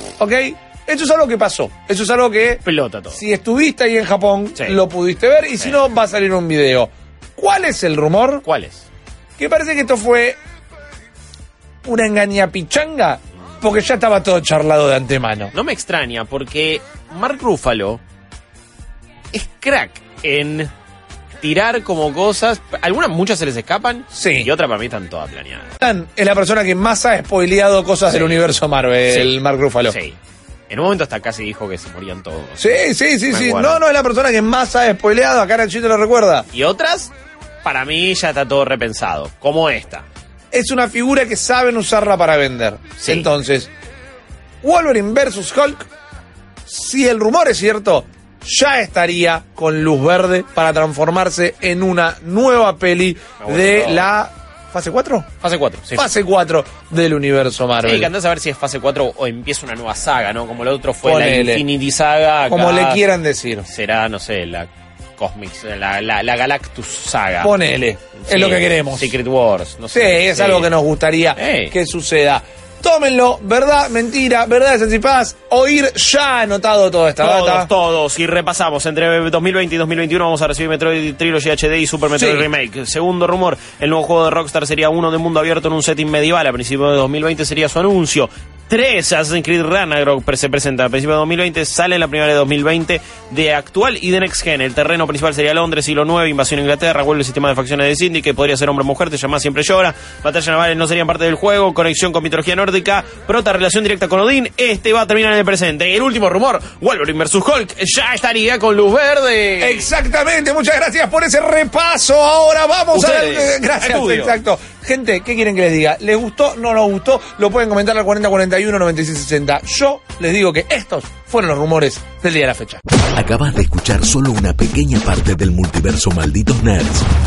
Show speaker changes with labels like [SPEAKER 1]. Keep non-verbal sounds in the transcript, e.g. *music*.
[SPEAKER 1] ¿Ok? Eso es algo que pasó. Eso es algo que
[SPEAKER 2] Explota todo.
[SPEAKER 1] si estuviste ahí en Japón,
[SPEAKER 2] Sí.
[SPEAKER 1] lo pudiste ver y si
[SPEAKER 2] Sí.
[SPEAKER 1] no, va a salir un video. ¿Cuál es el rumor?
[SPEAKER 2] ¿Cuál es?
[SPEAKER 1] Que parece que esto fue una engañapichanga porque ya estaba todo charlado de antemano.
[SPEAKER 2] No me extraña porque Mark Ruffalo es crack en tirar como cosas. Algunas, muchas se les escapan.
[SPEAKER 1] Sí.
[SPEAKER 2] Y otras para mí están todas planeadas.
[SPEAKER 1] Stan es la persona que más ha spoileado cosas
[SPEAKER 2] Sí.
[SPEAKER 1] del universo Marvel,
[SPEAKER 2] Sí.
[SPEAKER 1] el Mark Ruffalo. Sí,
[SPEAKER 2] Sí. En un momento hasta casi dijo que se morían todos.
[SPEAKER 1] sí, sí, sí.
[SPEAKER 2] Me acuerdo.
[SPEAKER 1] No, no es la persona que más ha spoileado. Acá Nachito lo recuerda.
[SPEAKER 2] Y otras, para mí ya está todo repensado. Como esta.
[SPEAKER 1] es una figura que saben usarla para vender.
[SPEAKER 2] Sí.
[SPEAKER 1] Entonces, Wolverine versus Hulk, si el rumor es cierto, ya estaría con luz verde para transformarse en una nueva peli
[SPEAKER 2] bueno,
[SPEAKER 1] de
[SPEAKER 2] no.
[SPEAKER 1] la fase 4.
[SPEAKER 2] Fase 4. Sí.
[SPEAKER 1] Fase 4 del universo Marvel.
[SPEAKER 2] Sí, que andás a ver si es fase 4 o empieza una nueva saga, ¿no? Como el otro fue la
[SPEAKER 1] Ponele.
[SPEAKER 2] Infinity Saga. acá
[SPEAKER 1] como le quieran decir.
[SPEAKER 2] Será, no sé, la Cosmic, la, la, la Galactus Saga.
[SPEAKER 1] Ponele.
[SPEAKER 2] Sí,
[SPEAKER 1] es lo que queremos.
[SPEAKER 2] Secret Wars, no
[SPEAKER 1] Sí,
[SPEAKER 2] sé.
[SPEAKER 1] es
[SPEAKER 2] sí.
[SPEAKER 1] algo que nos gustaría
[SPEAKER 2] Ey.
[SPEAKER 1] que suceda. Tómenlo, verdad, mentira, verdades anticipadas, oír ya anotado toda esta data.
[SPEAKER 2] Todos, todos, y repasamos, entre 2020 y 2021 vamos a recibir Metroid Trilogy HD y Super Metroid
[SPEAKER 1] Sí.
[SPEAKER 2] Remake. Segundo rumor, el nuevo juego de Rockstar sería uno de mundo abierto en un setting medieval, a principios de 2020 sería su anuncio. Tres, Assassin's Creed Ragnarok pre- se presenta a principios de 2020, sale en la primera de 2020 de actual y de Next Gen. El terreno principal sería Londres, siglo IX, invasión a Inglaterra, vuelve el sistema de facciones de Cindy, que podría ser hombre o mujer, te llamás siempre llora. Batallas navales no serían parte del juego, conexión con mitología nórdica, prota relación directa con Odín, este va a terminar en el presente. El último rumor, Wolverine vs Hulk, ya estaría con luz verde.
[SPEAKER 1] Exactamente, muchas gracias por ese repaso. Ahora vamos
[SPEAKER 2] Ustedes,
[SPEAKER 1] a ver. *laughs* Gracias,
[SPEAKER 2] estudio.
[SPEAKER 1] exacto. Gente, ¿qué quieren que les diga? ¿Les gustó? ¿No nos gustó? Lo pueden comentar al 4041 9660. Yo les digo que estos fueron los rumores del día de la fecha.
[SPEAKER 3] Acabas de escuchar solo una pequeña parte del multiverso Malditos Nerds.